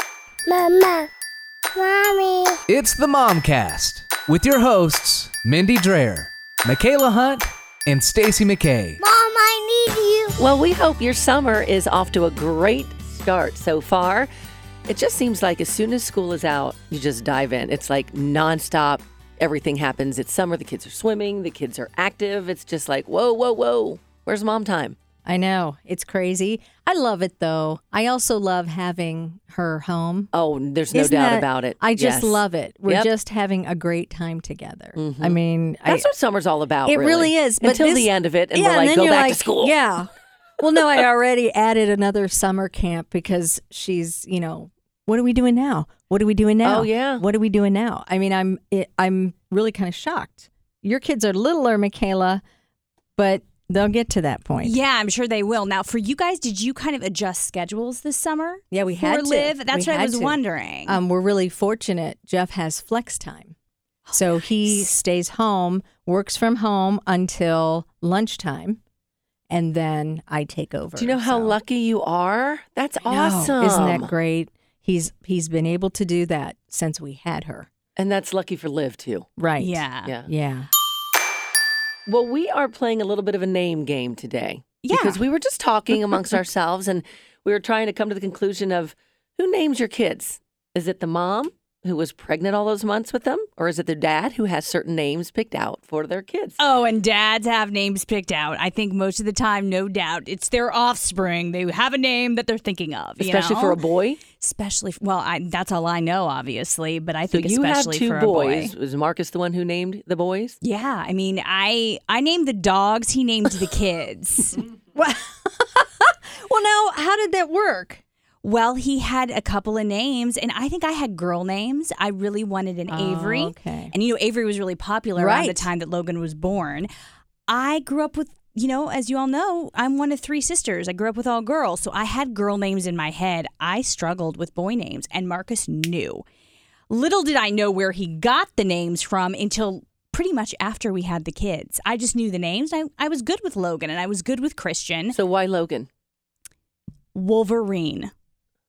Mama. Mommy. It's the Momcast with your hosts, Mindy Dreher, Michaela Hunt, and Stacy McKay. Mom, I need you. Well, we hope your summer is off to a great start so far. It just seems like as soon as school is out, you just dive in. It's like nonstop. Everything happens. It's summer. The kids are swimming. The kids are active. It's just like, whoa, whoa, whoa. Where's mom time? I know. It's crazy. I love it though. I also love having her home. Oh, there's no Isn't doubt that- about it. I Yes. just love it. We're Yep. Mm-hmm. just having a great time together. I mean, I, That's what summer's all about. it really is. But Until this- the end of it, and yeah, we're like, then go you're back to like, school. Yeah. Well, no, I already added another summer camp because she's, you know, what are we doing now? What are we doing now? Oh, yeah. What are we doing now? I mean, I'm it, I'm really kind of shocked. Your kids are littler, Michaela, but they'll get to that point. Yeah, I'm sure they will. Now, for you guys, did you kind of adjust schedules this summer? Yeah, we for had to. Live? That's We what I had was to. wondering. Um, we're really fortunate. Jeff has flex time. So he stays home, works from home until lunchtime, and then I take over. Do you know how So- lucky you are? That's I know. awesome. Isn't that great? He's he's been able to do that since we had her. And that's lucky for Liv, too. Right. Yeah. Yeah. Yeah. Well, we are playing a little bit of a name game today. Yeah. Because we were just talking amongst ourselves and we were trying to come to the conclusion of who names your kids? Is it the mom who was pregnant all those months with them? Or is it the dad who has certain names picked out for their kids? Oh, and dads have names picked out. I think most of the time, no doubt, it's their offspring. They have a name that they're thinking of, you Especially for know? a boy. Especially, f- well, I, that's all I know, obviously. But I So think you have especially two for a boy. boys. Was Marcus the one who named the boys? Yeah, I mean, I I named the dogs. He named the kids. Well, now how did that work? well, he had a couple of names, and I think I had girl names. I really wanted an Oh, Avery. okay. And you know, Avery was really popular around the Right. time that Logan was born. I grew up with, you know, as you all know, I'm one of three sisters. I grew up with all girls. So I had girl names in my head. I struggled with boy names, and Marcus knew. Little did I know where he got the names from until pretty much after we had the kids. I just knew the names. I, I was good with Logan and I was good with Christian. So why Logan? Wolverine.